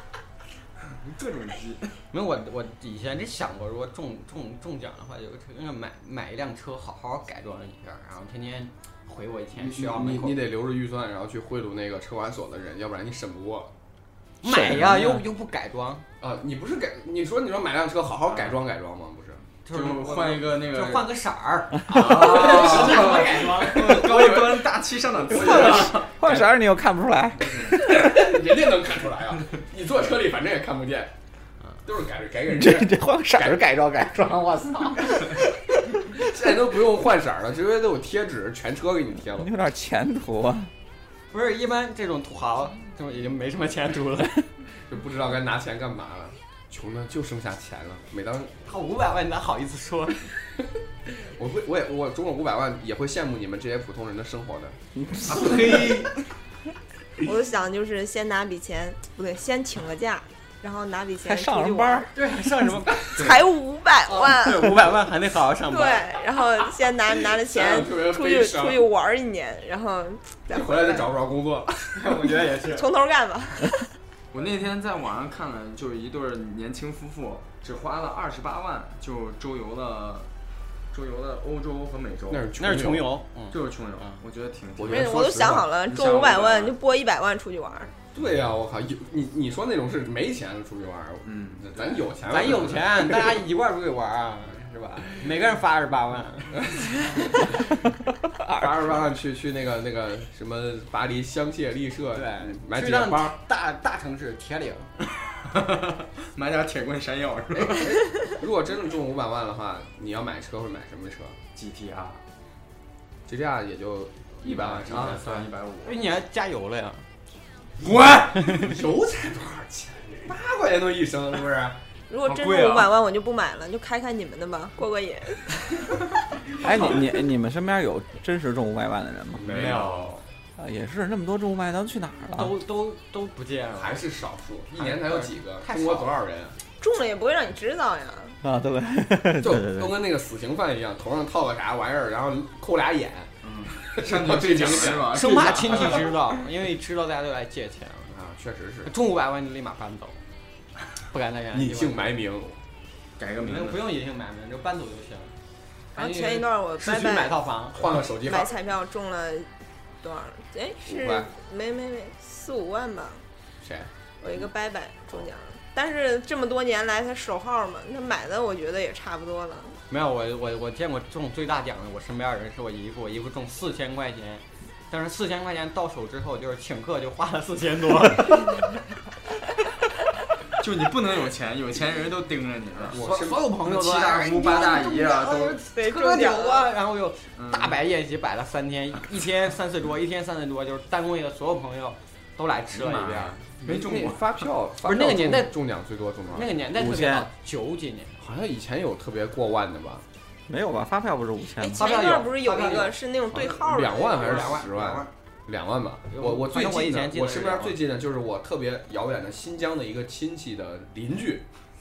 各种鸡，没有我我以前真想过，如果中中中奖的话，有个车应该买买一辆车，好好改装一下，然后天天回我以前学校你门口你得留着预算，然后去贿赂那个车管所的人，要不然你审不过。买呀，省着呢又又不改装，啊，你不是改？你说你说买辆车好好改装改装吗？不是，就就是是我换一个那就个换个色儿，改装，高一端大气上档次。换色儿你又看不出来，人家能看出来啊。你坐车里反正也看不见，嗯都是改改给人家这。这换色儿改装改装，我操，现在都不用换色儿了，直接都有贴纸，全车给你贴了你。有点前途啊！不是一般这种土豪，嗯这种已经没什么前途了。 就不知道该拿钱干嘛了。穷的就剩下钱了。每当他五百万，你哪好意思说？ 我会，我也我中了五百万，也会羡慕你们这些普通人的生活的。嘿，我就想就是先拿笔钱，不对，先请个假，然后拿笔钱还上出去什么班玩儿儿，？对，上什么班？ 才五百万。五百万还得好好上对班。，然后先拿拿着钱特别出悲去伤出去玩儿一年，然后再你回来就找不着工作了。我觉得也是。从头干吧。我那天在网上看了，就是一对儿年轻夫妇，只花了二十八万就周游了，周游了欧洲和美洲，那是 那是穷游，游，嗯，就是穷游嗯，我觉得挺我觉没得有，说我都实话想好了，你中想五百500万万就拨一百万出去玩儿。对呀、我靠，有你你说那种是没钱出去玩儿，嗯，咱有钱，咱有，钱，大家一块儿出去玩儿，是吧？每个人发二十八万，八十八万去去那个那个什么巴黎香榭丽舍，对，买去几趟个包，大大城市铁岭，买点铁棍山药是吧如果真的中五百万的话，你要买车会买什么车？GTR， ？GTR 也就一百万上啊，下，算一百五，因为哎你还加油了呀。滚！ 油才多少钱？八块钱都一升，是不是？如果好真贵的五啊百万，我就不买了，就开开你们的吧，过过瘾。哎，你你你们身边有真实中五百万的人吗？没有，啊，也是那么多中五百万都去哪儿了？都都都不见了，嗯还是少数，一年才有几个？太少中国多少人？啊中了也不会让你知道呀。啊，对不对？ 就对都对对，跟那个死刑犯一样，头上套个啥玩意儿，然后抠俩眼，嗯，上去对讲是吧？生怕亲戚知道，因为知道大家都来借钱了。啊，确实是中五百万就立马搬走，不敢再原地隐姓埋名。改个名不字，用隐姓埋名，就搬走就行。然后前一段我哎市拜区买拜套房，换个手机号买，彩票中了多少？哎，是五万没没没四五万吧？谁？啊我一个拜拜中奖了。但是这么多年来，他首号嘛，那买的我觉得也差不多了。没有我我我见过中最大奖的，我身边有人是我姨夫，我姨夫中四千块钱，但是四千块钱到手之后就是请客就花了四千多，就你不能有钱，有钱人都盯着你了。我身所有朋友都七大来姑八大姨啊，都对，喝中酒奖了。啊，然后又嗯大摆宴席摆了三天，一天三四桌，一天三四桌，就是单位的所有朋友都来吃了一遍。没中那过，发票，不是那个年代发票中中奖最多中多那少？个年代特别好，九几年，好像以前有特别过万的吧，没有吧？发票不是五千哎，吗？前一段不是有发一票个有是那种对号的两万还是两万十两万两万吧，有我我反最正我以前记近的，得我是身边两万最近的就是我特别遥远的新疆的一个亲戚的邻居，